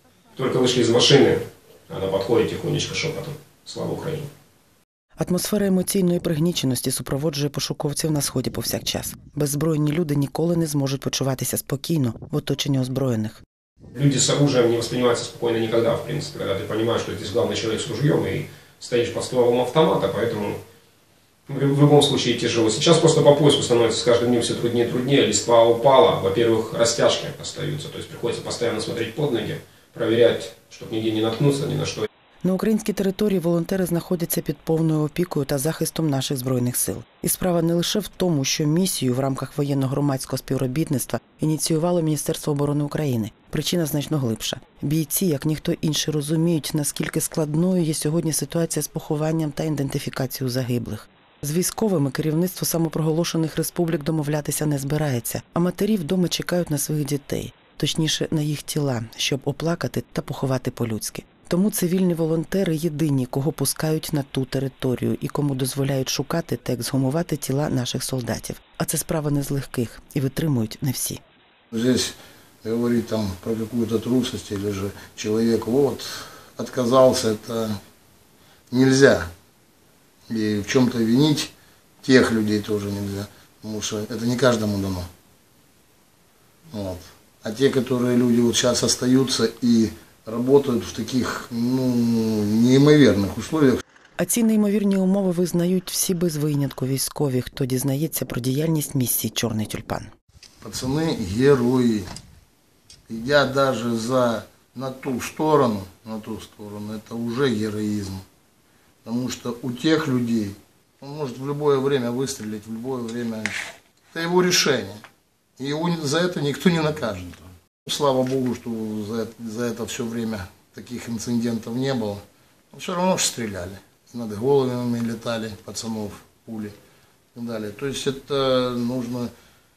Только вышли из машины, она подходит тихонечко шепотом. Слава Украине. Атмосфера емоційної пригніченості супроводжує пошуковців на сході повсякчас. Беззбройні люди ніколи не зможуть почуватися спокійно в оточенні озброєних. Люди з оружием не воспринимаются спокійно ніколи, в принципі, коли ти розумієш, що здесь головний чоловік з ружьем і стоїш під стволом автомата, поэтому в любом случае тяжело. Сейчас просто по поиску становится с каждым днем все труднее и труднее. Листва упала. Во-первых, растяжки остаются. То есть приходится постоянно смотреть под ноги, проверять, чтобы нигде не наткнуться ни на что. На українській території волонтери знаходяться під повною опікою та захистом наших збройних сил. І справа не лише в тому, що місію в рамках воєнно-громадського співробітництва ініціювало Міністерство оборони України. Причина значно глибша. Бійці, як ніхто інший, розуміють, наскільки складною є сьогодні ситуація з похованням та ідентифікацією загиблих. З військовими керівництво самопроголошених республік домовлятися не збирається, а матері вдома чекають на своїх дітей, точніше на їх тіла, щоб оплакати та поховати по-людськи. Тому цивільні волонтери єдині, кого пускають на ту територію і кому дозволяють шукати та ексгумувати тіла наших солдатів. А це справа не з легких і витримують не всі. Здесь говорить там про какую-то трусость или же человек вот отказался, это нельзя. И в чем-то винить тех людей тоже нельзя, потому что это не каждому дано. Вот. А те, которые люди вот сейчас остаются и Работают в таких ну, неймовірних условиях. А ці неймовірні умови визнають всі без винятку військові, хто дізнається про діяльність місії Чорний тюльпан. Пацани герої. Я даже за на ту сторону, на ту сторону, это уже героїзм. Тому що у тих людей он может в любое время выстрелить, в любое время. Это его решение. И за это никто не накажет. Слава Богу, что за, за это все время таких инцидентов не было. Но все равно ж стреляли. Над головами летали пацанов пули и так далее. То есть это нужно